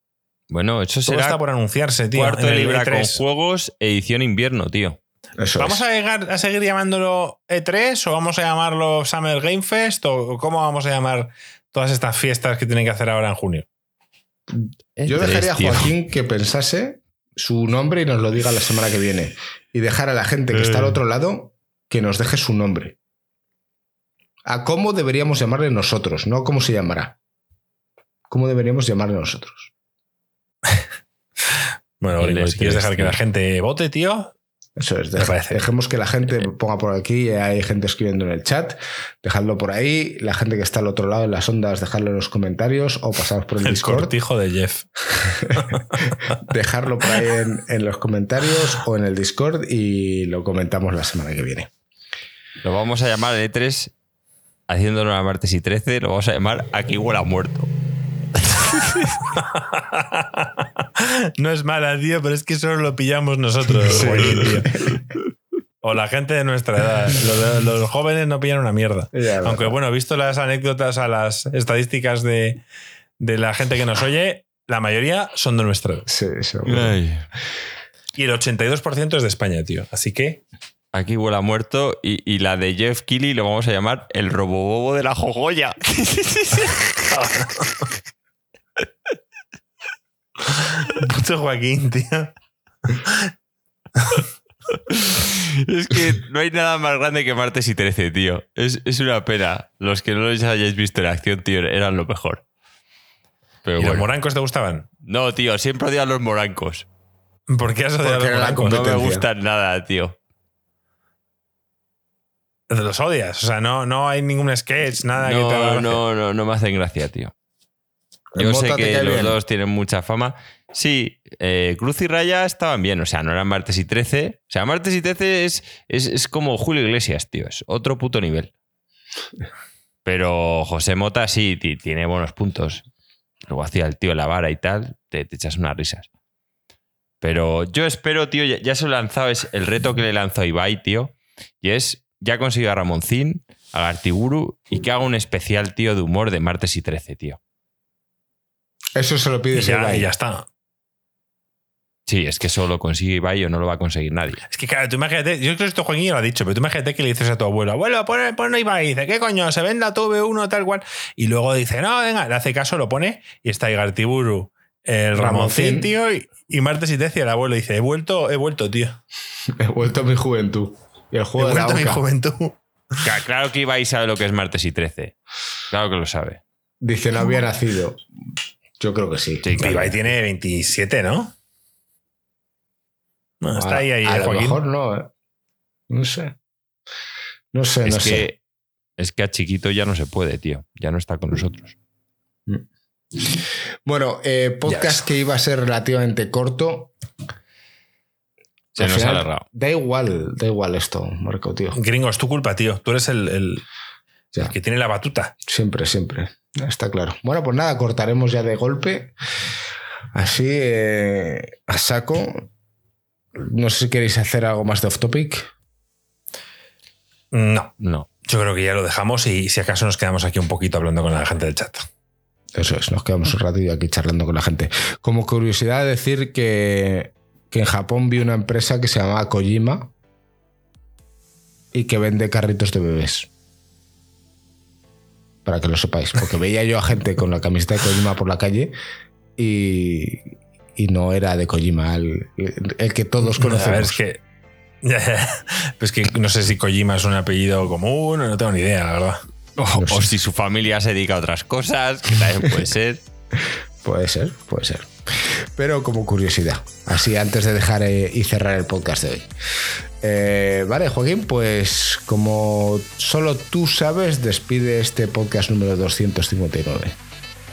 Bueno, eso será. está por anunciarse, tío. Cuarto de libra con juegos, edición invierno, tío. ¿Vamos a, llegar, a seguir llamándolo E3 o vamos a llamarlo Summer Game Fest o cómo vamos a llamar todas estas fiestas que tienen que hacer ahora en junio? Yo dejaría a Joaquín que pensase su nombre y nos lo diga la semana que viene. Y dejar a la gente que está al eh. otro lado que nos deje su nombre. A cómo deberíamos llamarle nosotros, no cómo se llamará. ¿Cómo deberíamos llamarle nosotros? bueno, si quieres dejar que la gente vote, tío, eso es, dejemos que la gente ponga por aquí, hay gente escribiendo en el chat, dejadlo por ahí, la gente que está al otro lado en las ondas, dejadlo en los comentarios o pasamos por el, Discord. El cortijo de Jeff. dejarlo por ahí en, los comentarios o en el Discord y lo comentamos la semana que viene. Lo vamos a llamar E3, haciéndolo a martes y 13, lo vamos a llamar Aquí huele a muerto. no es mala, tío, pero es que solo lo pillamos nosotros. O la gente de nuestra edad. Los, jóvenes no pillan una mierda. Aunque, bueno, visto las anécdotas a las estadísticas de, la gente que nos oye, la mayoría son de nuestra edad. Sí, Y el 82% es de España, tío. Así que. Aquí huele a muerto y, la de Jeff Kelly lo vamos a llamar el robobobo de la jojoya. Puto Joaquín, tío. Es que no hay nada más grande que martes y 13, tío. Es, una pena. Los que no los hayáis visto en acción, tío, eran lo mejor. Pero ¿Y los morancos te gustaban? No, tío, siempre odiado a los morancos. ¿Por qué has odiado a los morancos? No me gustan nada, tío. Los odias. O sea, no, no hay ningún sketch, nada no, que te No, no, no me hacen gracia, tío. Yo sé que los dos tienen mucha fama. Sí, eh, Cruz y Raya estaban bien, o sea, no eran martes y 13. O sea, martes y 13 es, es, como Julio Iglesias, tío, es otro puto nivel. Pero José Mota sí, tiene buenos puntos. Luego hacía el tío la vara y tal, te, echas unas risas. Pero yo espero, tío, ya, se lo he lanzado, es el reto que le lanzó a Ibai, tío, y es, ya consiguió a Ramoncín, a Gartiburu, y que haga un especial, tío, de humor de martes y 13, tío. Eso se lo pide y ya, y ya está. Sí, es que solo consigue Ibai o no lo va a conseguir nadie. Es que, claro, tú imagínate, yo creo que esto Joaquín ya lo ha dicho, pero tú imagínate que le dices a tu abuelo, abuelo, pon, pon Ibai, dice, ¿qué coño? Se venda tu V1 tal cual. Y luego dice, no, venga, le hace caso, lo pone y está Igartiburu, el Ramoncín, tío, y, Martes y Tecia, el abuelo dice, he vuelto, he vuelto, tío. he vuelto a mi juventud. Y el juego he vuelto a mi juventud. Claro, que Ibai sabe lo que es Martes y 13. Claro que lo sabe. Dice, no había nacido. Yo creo que sí. sí Ibai tiene 27, ¿no? No, está ahí, ahí. A lo mejor no, ¿eh? No sé. No sé, no sé. es que a chiquito ya no se puede, tío. Ya no está con nosotros. Bueno, eh, podcast que iba a ser relativamente corto. Se nos ha alargado. Da igual, da igual esto, Marco, tío. Gringo, es tu culpa, tío. Tú eres el, el, que tiene la batuta. Siempre, siempre. Está claro. Bueno, pues nada, cortaremos ya de golpe. Así, eh, a saco. No sé si queréis hacer algo más de off topic. No, no. Yo creo que ya lo dejamos y si acaso nos quedamos aquí un poquito hablando con la gente del chat. Eso es, nos quedamos un ratillo aquí charlando con la gente. Como curiosidad, decir que, que en Japón vi una empresa que se llamaba Kojima y que vende carritos de bebés. Para que lo sepáis. Porque veía yo a gente con la camiseta de Kojima por la calle y, y no era de Kojima, el, el que todos conocemos. A ver, es que, pues que no sé si Kojima es un apellido común, no tengo ni idea, la verdad. O, si su familia se dedica a otras cosas, que también puede ser. Puede ser, puede ser. Pero como curiosidad, así antes de dejar eh, y cerrar el podcast de hoy. Eh, vale, Joaquín, pues como solo tú sabes, despide este podcast número 259.